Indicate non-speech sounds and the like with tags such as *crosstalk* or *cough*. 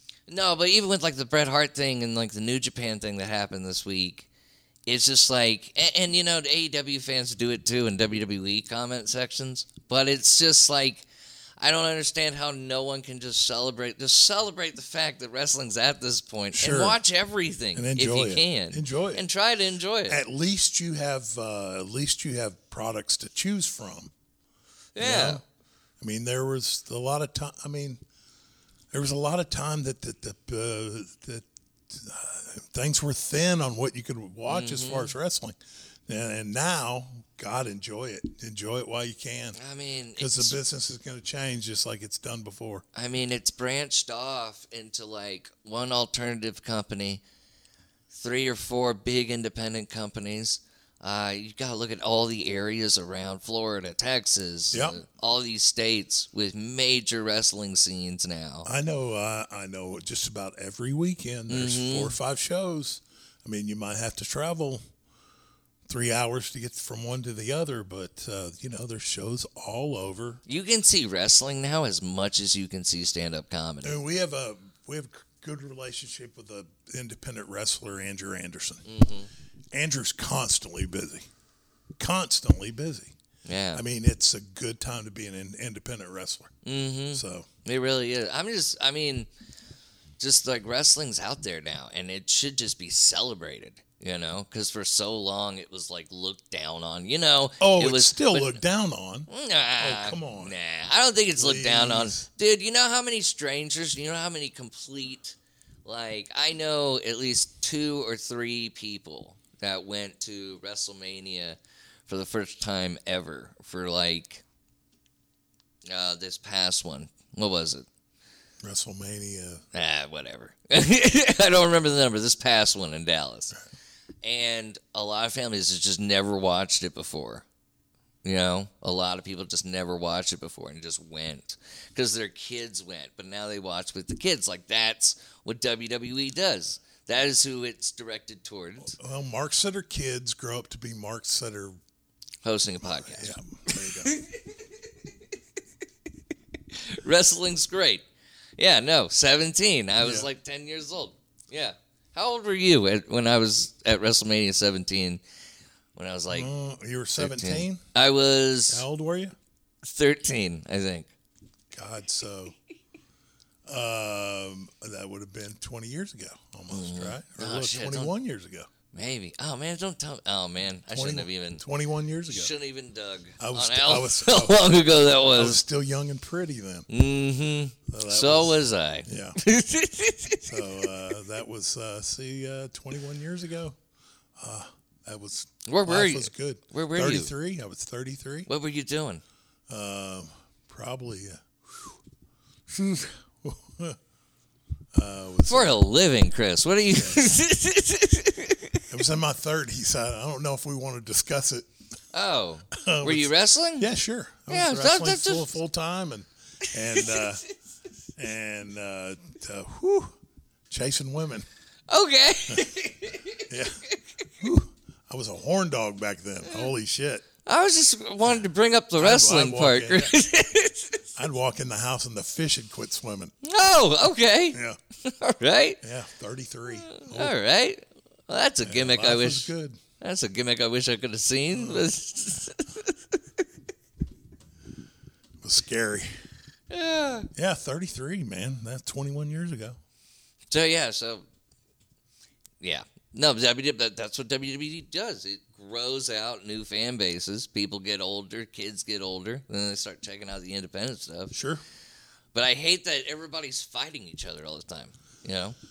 No, but even with like the Bret Hart thing and like the New Japan thing that happened this week, it's just like, and, and you know, the AEW fans do it too in WWE comment sections, but it's just like, I don't understand how no one can just celebrate, just celebrate the fact that wrestling's at this point Sure. and watch everything And enjoy if you it. can, Enjoy it. and try to enjoy it. At least you have. Uh, at least you have products to choose from. yeah, know? I mean, there was a lot of time. I mean, there was a lot of time that that, that, uh, that uh, things were thin on what you could watch as far as wrestling, and, and now, God, enjoy it. Enjoy it while you can, I mean, because it's- the business is going to change just like it's done before. I mean, it's branched off into like one alternative company, three or four big independent companies. Uh, you got to look at all the areas around Florida, Texas, Yep. uh, all these states with major wrestling scenes now. I know. Uh, I know. Just about every weekend, there's Mm-hmm. four or five shows. I mean, you might have to travel three hours to get from one to the other, but uh, you know, there's shows all over. You can see wrestling now as much as you can see stand up comedy. I mean, we have a we have a good relationship with the independent wrestler Andrew Anderson. Mm-hmm. Andrew's constantly busy, constantly busy. Yeah. I mean, it's a good time to be an in- independent wrestler. Mm-hmm. So It really is. I'm just, I mean, just like wrestling's out there now, and it should just be celebrated, you know? Because for so long it was like looked down on, you know? oh, it it's was still but- looked down on. Nah, Oh, come on. Nah, I don't think it's looked down on. Please. Dude, you know how many strangers, you know how many complete, like, I know at least two or three people that went to WrestleMania for the first time ever for like uh, this past one. What was it? WrestleMania. ah, whatever. *laughs* I don't remember the number. This past one in Dallas, and a lot of families has just never watched it before. You know, a lot of people just never watched it before and just went because their kids went, but now they watch with the kids. Like that's what WWE does. That is who it's directed towards. Well, Mark Sitter kids grow up to be Mark Sitter. Hosting a podcast, Yeah, there *laughs* you go. wrestling's great. Yeah, no, seventeen. I was Yeah. like ten years old. Yeah, How old were you at, when I was at WrestleMania 17? When I was like Uh, you were 17? I How was old were you? 13, I think. God, so um, that would have been 20 years ago almost, right? Or Oh, was it shit, don't- 21 years ago. Maybe. Oh man, don't tell. Oh man, I shouldn't have even. 21 years ago. Shouldn't have even dug. I was- on how, I was- *laughs* how long ago that I was was. still young and pretty then. mm-hmm. that so was, I. *laughs* Yeah. So uh, that was, uh, see, uh, 21 years ago. Uh, that was, Where were life you? was good. Where were you? 33. I was 33. what were you doing? Um, probably. Uh, *laughs* uh, was For a living, Chris. What are you? It was in my 30s. I I don't know if we want to discuss it. *laughs* *laughs* oh, were you wrestling? Yeah, sure. I Yeah, was that- wrestling that's full just- full time and and uh, and uh, uh, whew, chasing women. Okay. *laughs* Yeah, Whew. I was a horn dog back then. Holy shit! I was just wanted to bring up the wrestling I'd walk part. in. Chris. *laughs* I'd walk in the house and the fish had quit swimming. oh, okay. Yeah, *laughs* All right. yeah, 33. All right. Well, that's a gimmick. Life I was wish. good. Mm. That's a gimmick. I wish I could have seen. It was scary. yeah. Yeah, 33, man. That's 21 years ago. *laughs* So yeah, so yeah, no, WWE, E, that, that's what WWE does. It grows out new fan bases. People get older, kids get older, then they start checking out the independent stuff. Sure. But I hate that everybody's fighting each other all the time. You know,